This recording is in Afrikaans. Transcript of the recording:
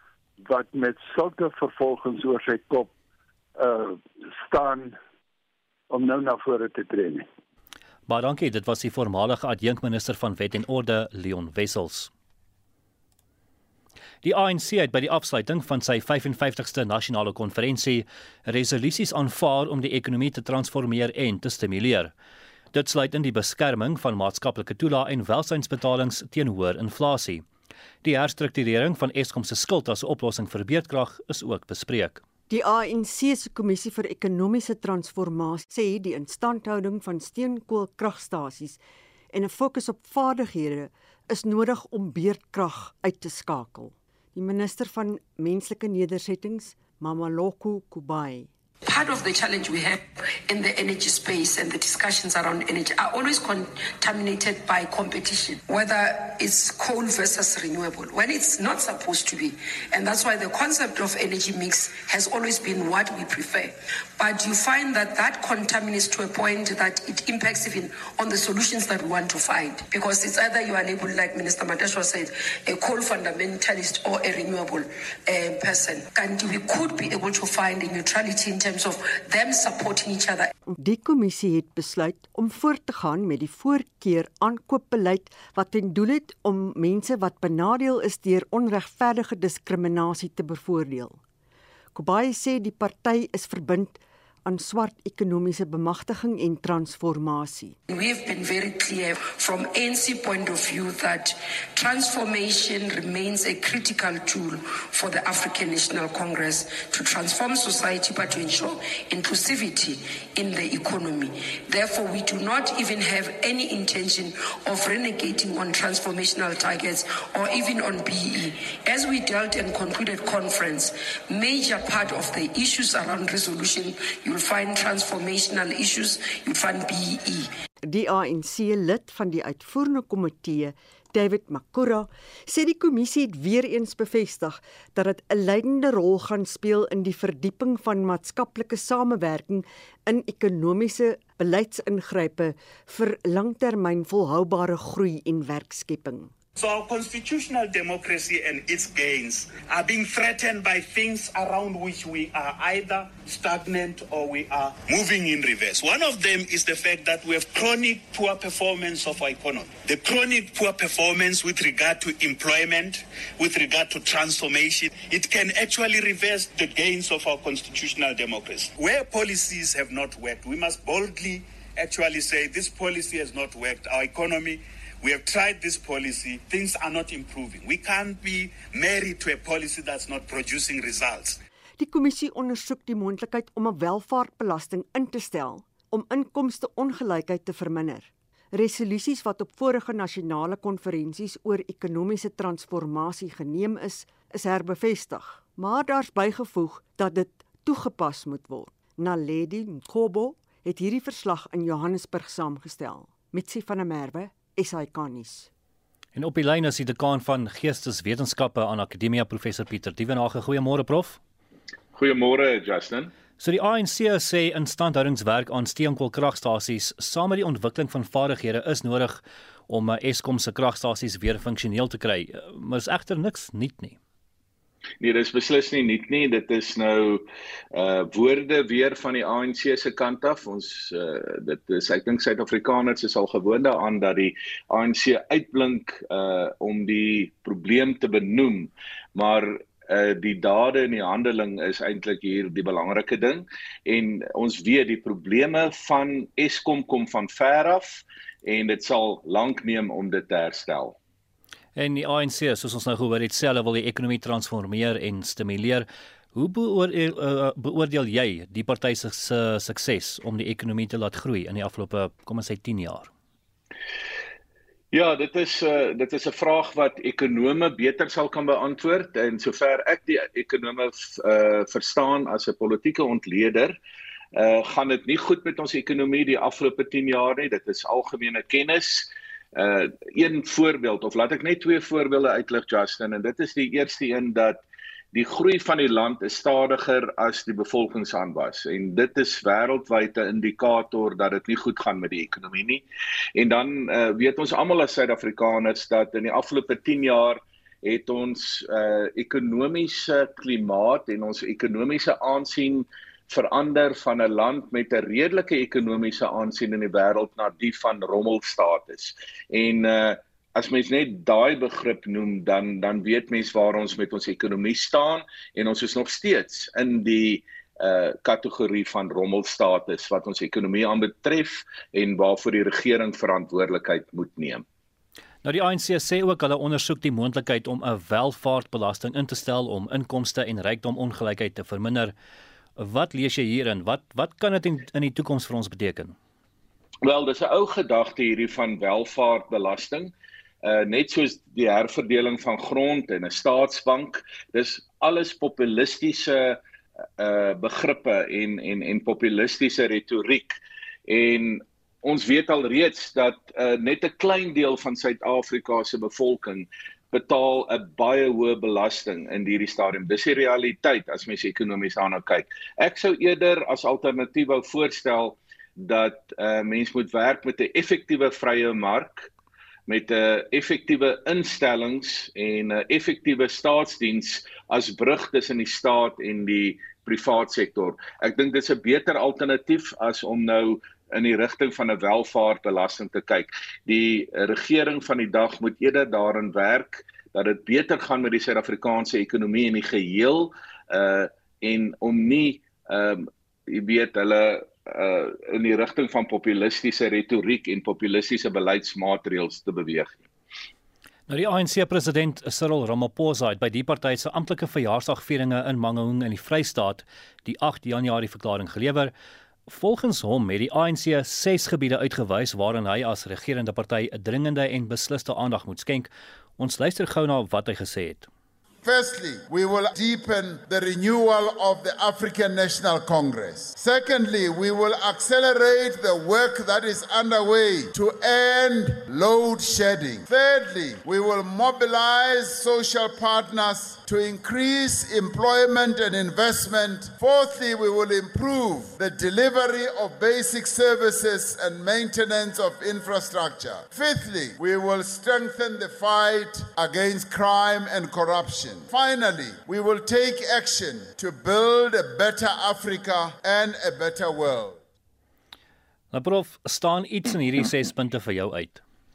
wat met sulke vervolgings oor sy kop uh staan om nou na vore te tree nie. Baie dankie, dit was die voormalige adjunkminister van Wet en Orde, Leon Wessels. Die ANC het by die afsluiting van sy 55ste nasionale konferensie resolusies aanvaar om die ekonomie te transformeer en te stimuleer. Dit sluit in die beskerming van maatskaplike toelae en welsynsbetalings teen hoër inflasie. Die herstrukturering van Eskom se skuld as 'n oplossing vir beerdkrag is ook bespreek. Die ANC se kommissie vir ekonomiese transformasie sê die instandhouding van steenkoolkragstasies en 'n fokus op vaardighede is nodig om beerdkrag uit te skakel. Die minister van menslike nedersettings, Mamaloko Kubai, Part of the challenge we have in the energy space and the discussions around energy are always contaminated by competition, whether it's coal versus renewable, when it's not supposed to be. And that's why the concept of energy mix has always been what we prefer. But you find that that contaminates to a point that it impacts even on the solutions that we want to find. Because it's either you are able, like Minister Mateshwa said, a coal fundamentalist or a renewable uh, person. And we could be able to find a neutrality in terms of them supporting each other. Die kommissie het besluit om voort te gaan met die voorkeur aankoopbeleid wat ten doel het om mense wat benadeel is deur onregverdige diskriminasie te bevoordeel. Kobai sê die party is verbind aan swart ekonomiese bemagtiging en transformasie. We have been very clear from ANC point of view that transformation remains a critical tool for the African National Congress to transform society but to ensure inclusivity in the economy. Therefore, we do not even have any intention of renegating on transformational targets or even on BE. As we dealt and concluded conference, major part of the issues around resolution, you'll find transformational issues, you'll find BE. Die ANC lid van die uitvoerende komitee, David Makura, sê die kommissie het weer eens bevestig dat dit 'n leidende rol gaan speel in die verdieping van maatskaplike samewerking in ekonomiese beleidsingrype vir langtermyn volhoubare groei en werkskepping. So our constitutional democracy and its gains are being threatened by things around which we are either stagnant or we are moving in reverse. One of them is the fact that we have chronic poor performance of our economy. The chronic poor performance with regard to employment, with regard to transformation, it can actually reverse the gains of our constitutional democracy. Where policies have not worked, we must boldly actually say this policy has not worked. Our economy We have tried this policy. Things are not improving. We can't be married to a policy that's not producing results. Die kommissie ondersoek die moontlikheid om 'n welvaartbelasting in te stel om inkomste ongelykheid te verminder. Resolusies wat op vorige nasionale konferensies oor ekonomiese transformasie geneem is, is herbevestig, maar daar's bygevoeg dat dit toegepas moet word. Naledi Mkobo het hierdie verslag in Johannesburg saamgestel. Mitsi van der Merwe SAK-nuus. En op die lyn is die dekaan van Geesteswetenskappe aan Akademia Professor Pieter Dievenage. Goeiemôre prof. Goeiemôre Justin. So die ANC sê instandhoudingswerk aan steenkoolkragstasies saam met die ontwikkeling van vaardighede is nodig om Eskom se kragstasies weer funksioneel te kry. Maar is egter niks nuut nie. Nee, dis beslis nie nuut nie. Dit is nou uh woorde weer van die ANC se kant af. Ons uh dit is ek dink Suid-Afrikaners is al gewoond daaraan dat die ANC uitblink uh om die probleem te benoem. Maar uh die dade en die handeling is eintlik hier die belangrike ding en ons weet die probleme van Eskom kom van ver af en dit sal lank neem om dit te herstel. En die ANC, soos ons nou gehoor het, self wil die ekonomie transformeer en stimuleer. Hoe beoordeel, uh, beoordeel jy die party se sukses om die ekonomie te laat groei in die afgelope kom ons sê 10 jaar? Ja, dit is 'n uh, dit is 'n vraag wat ekonome beter sal kan beantwoord en sover ek die ekonome uh, verstaan as 'n politieke ontleder, uh, gaan dit nie goed met ons ekonomie die afgelope 10 jaar nie. Dit is algemene kennis. Uh een voorbeeld of laat ek net twee voorbeelde uitlig Justin en dit is die eerste een dat die groei van die land is stadiger as die bevolkingsaanwas en dit is wêreldwyd 'n indikator dat dit nie goed gaan met die ekonomie nie. En dan uh weet ons almal as Suid-Afrikaners dat in die afgelope 10 jaar het ons uh ekonomiese klimaat en ons ekonomiese aansien verander van 'n land met 'n redelike ekonomiese aansien in die wêreld na die van rommelstatus. En uh as mens net daai begrip noem, dan dan weet mens waar ons met ons ekonomie staan en ons is nog steeds in die uh kategorie van rommelstatus wat ons ekonomie aanbetref en waarvoor die regering verantwoordelikheid moet neem. Nou die ANC sê ook hulle ondersoek die moontlikheid om 'n welvaartbelasting in te stel om inkomste en rykdom ongelykheid te verminder. Wat lees jy hierin? Wat wat kan dit in, in die toekoms vir ons beteken? Wel, dis 'n ou gedagte hierdie van welvaartbelasting. Uh net soos die herverdeling van grond en 'n staatsbank, dis alles populistiese uh begrippe en en en populistiese retoriek. En ons weet al reeds dat uh net 'n klein deel van Suid-Afrika se bevolking betaal 'n baie hoë belasting in hierdie stadium. Dis die realiteit as mens ekonomies daarna kyk. Ek sou eerder as alternatief wou voorstel dat 'n uh, mens moet werk met 'n effektiewe vrye mark met 'n effektiewe instellings en 'n effektiewe staatsdiens as brug tussen die staat en die privaat sektor. Ek dink dit is 'n beter alternatief as om nou in die rigting van 'n welvaartbelasting te kyk. Die regering van die dag moet eerder daarin werk dat dit beter gaan met die Suid-Afrikaanse ekonomie in die geheel uh en om nie um jy weet hulle uh in die rigting van populistiese retoriek en populistiese beleidsmaatreëls te beweeg nie. Nou die ANC president Cyril Ramaphosa het by die party se amptelike verjaarsdagvieringe in Mangaung in die Vrystaat die 8 Januarie verklaring gelewer. Volgens hom het die ANC ses gebiede uitgewys waarin hy as regerende party 'n dringende en beslisste aandag moet skenk. Ons luister gou na wat hy gesê het. Firstly, we will deepen the renewal of the African National Congress. Secondly, we will accelerate the work that is underway to end load shedding. Thirdly, we will mobilize social partners to increase employment and investment. Fourthly, we will improve the delivery of basic services and maintenance of infrastructure. Fifthly, we will strengthen the fight against crime and corruption. Finally, we will take action to build a better Africa and a better world. Nou prof, staan iets in hierdie 6 punte vir jou uit?